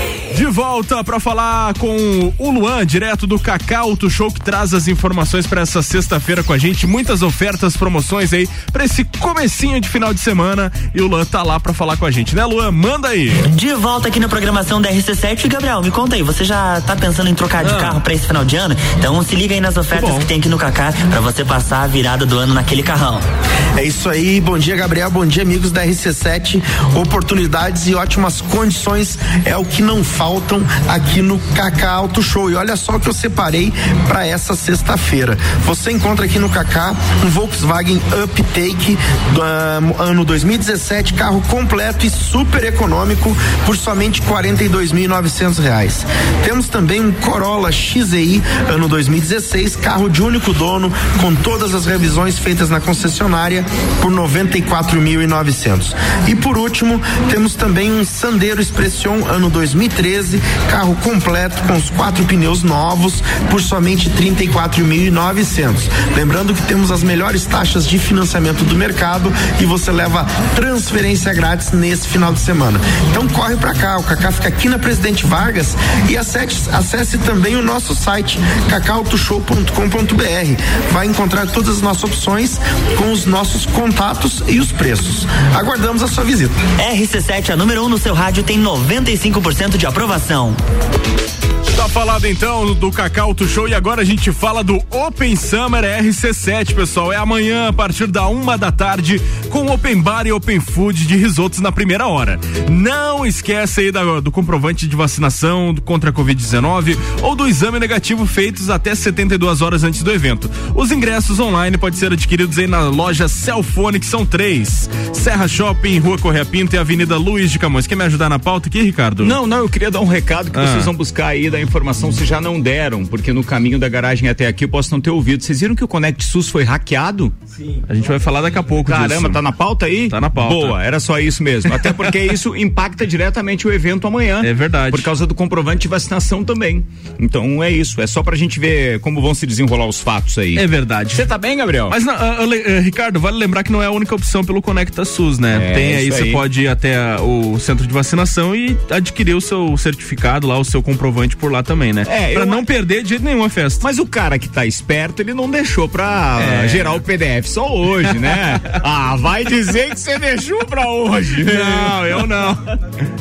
De volta para falar com o Luan, direto do Cacau Auto Show, que traz as informações para essa sexta-feira com a gente. Muitas ofertas, promoções aí para esse comecinho de final de semana. E o Luan tá lá para falar com a gente, né, Luan? Manda aí. De volta aqui na programação da RC7. E, Gabriel, me conta aí, você já tá pensando em trocar de Ah. carro pra esse final de ano? Então se liga aí nas ofertas que, tem aqui no Cacá pra você passar a virada do ano naquele carrão. É isso aí, bom dia Gabriel, bom dia amigos da RC7. Oportunidades e ótimas condições é o que não faltam aqui no Kaká Auto Show. E olha só o que eu separei para essa sexta-feira. Você encontra aqui no Kaká um Volkswagen Uptake do ah, ano 2017, carro completo e super econômico por somente 42.900 reais. Temos também um Corolla XEI ano 2016, carro de único dono com todas as revisões feitas na concessionária por 94.900. E por último, temos também um Sandero Expression ano 2013, carro completo com os quatro pneus novos por somente 34.900. Lembrando que temos as melhores taxas de financiamento do mercado e você leva transferência grátis nesse final de semana. Então corre pra cá, o Cacá fica aqui na Presidente Vargas e acesse, acesse também o nosso site cacautoshow.com.br. Vai encontrar todas as nossas opções com os nossos contatos e os preços. Aguardamos a sua visita. RC7, a número 1 um no seu rádio, tem 95% de aprovação aprovação. Tá falado então do Cacau Auto Show e agora a gente fala do Open Summer RC7, pessoal. É amanhã a partir da uma da tarde com Open Bar e Open Food de risotos na primeira hora. Não esquece aí da- do comprovante de vacinação contra a Covid-19 ou do exame negativo feitos até 72 horas antes do evento. Os ingressos online podem ser adquiridos aí na loja Celfone, que são três: Serra Shopping, Rua Correia Pinto e Avenida Luiz de Camões. Quer me ajudar na pauta aqui, Ricardo? Não, não, eu queria dar um recado que Ah. vocês vão buscar aí da informação se já não deram, porque no caminho da garagem até aqui eu posso não ter ouvido. Vocês viram que o Conect SUS foi hackeado? Sim. A gente vai falar daqui a pouco Caramba, disso. tá na pauta aí? Tá na pauta. Boa, era só isso mesmo. Até porque isso impacta diretamente o evento amanhã. É verdade. Por causa do comprovante de vacinação também. Então é isso, é só pra gente ver como vão se desenrolar os fatos aí. É verdade. Você tá bem, Gabriel? Mas, não, ah, le- ah, Ricardo, vale lembrar que não é a única opção pelo Conecta SUS, né? É, Tem aí, você pode ir até a- o centro de vacinação e adquirir o seu certificado lá, o seu comprovante por lá também, né? É, pra eu não perder de jeito nenhum a festa. Mas o cara que tá esperto, ele não deixou pra É. gerar o PDF só hoje, né? ah, vai dizer que você deixou pra hoje. Não, eu não.